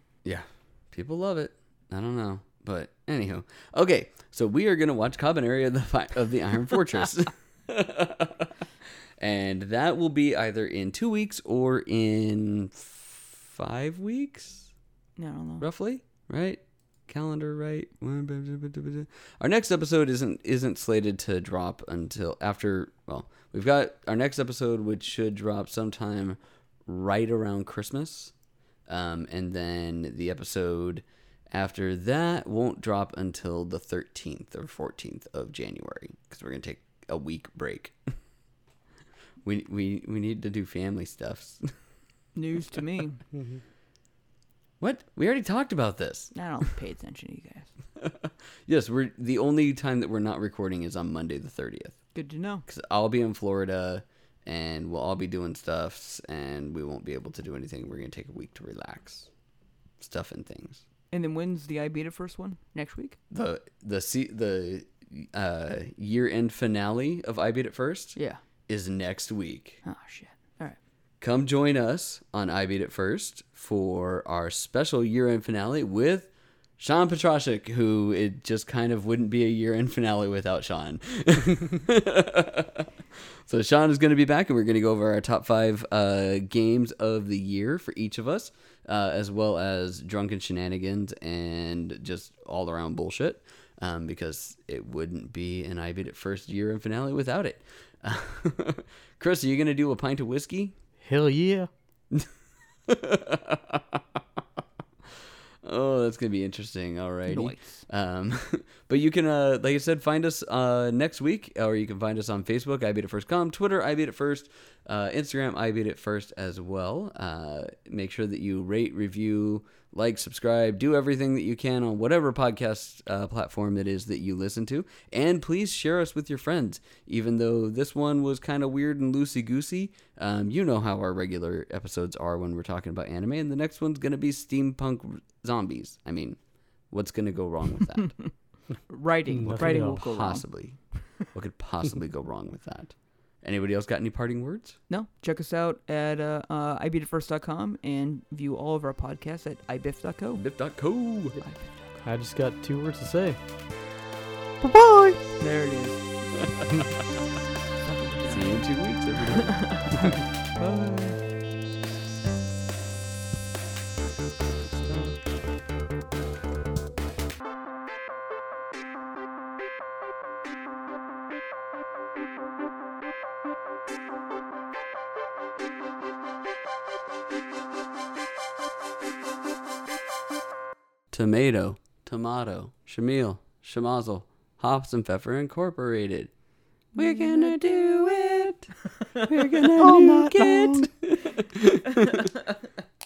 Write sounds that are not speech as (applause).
Yeah. People love it. I don't know. But anywho. Okay, so we are gonna watch Common Area of the Fi- of the Iron Fortress. and that will be either in two weeks or in five weeks, No, I don't know. roughly, right? Calendar right. Our next episode isn't isn't slated to drop until after well, we've got our next episode which should drop sometime right around Christmas. Um, and then the episode after that won't drop until the 13th or 14th of January because we're going to take a week break. (laughs) we, we, we need to do family stuffs. (laughs) News to me. what? We already talked about this. (laughs) I don't pay attention to you guys. Yes, we're the only time that we're not recording is on Monday the 30th Good to know. because I'll be in Florida and we'll all be doing stuffs and we won't be able to do anything. We're going to take a week to relax, stuff and things. And then when's the IBETA first one? Next week? the the se- the uh, year end finale of I Beat It First Yeah. is next week. Oh shit. All right. Come join us on I Beat It First for our special year end finale with Sean Petrashik, who it just kind of wouldn't be a year end finale without Sean. (laughs) so Sean is going to be back, and we're going to go over our top five uh, games of the year for each of us, uh, as well as drunken shenanigans and just all around bullshit. Um, because it wouldn't be an I beat it first year and finale without it. (laughs) Chris, are you going to do a pint of whiskey? Hell yeah. Oh, that's gonna be interesting. Alrighty. Nice. Um, (laughs) but you can, uh, like I said, find us uh, next week, or you can find us on Facebook, I beat it first com, Twitter, I beat it first, uh, Instagram, I beat it first as well. Uh, make sure that you rate, review, like, subscribe, do everything that you can on whatever podcast uh, platform it is that you listen to, and please share us with your friends. Even though this one was kind of weird and loosey goosey, um, you know how our regular episodes are when we're talking about anime, and the next one's gonna be steampunk zombies. I mean. What's going to go wrong (laughs) with that? Writing, Nothing writing at will all. go wrong. possibly. What could possibly go wrong with that? Anybody else got any parting words? No, check us out at uh, uh, ibeatitfirst.com and view all of our podcasts at ibiff.co. Bip.co. I just got two words to say. Bye bye. There it is. See you in two weeks, everybody. Bye. Tomato, tomato, Shamil, Shamazel, Hops and Pfeffer Incorporated. We're gonna do it. (laughs) We're gonna nuke it.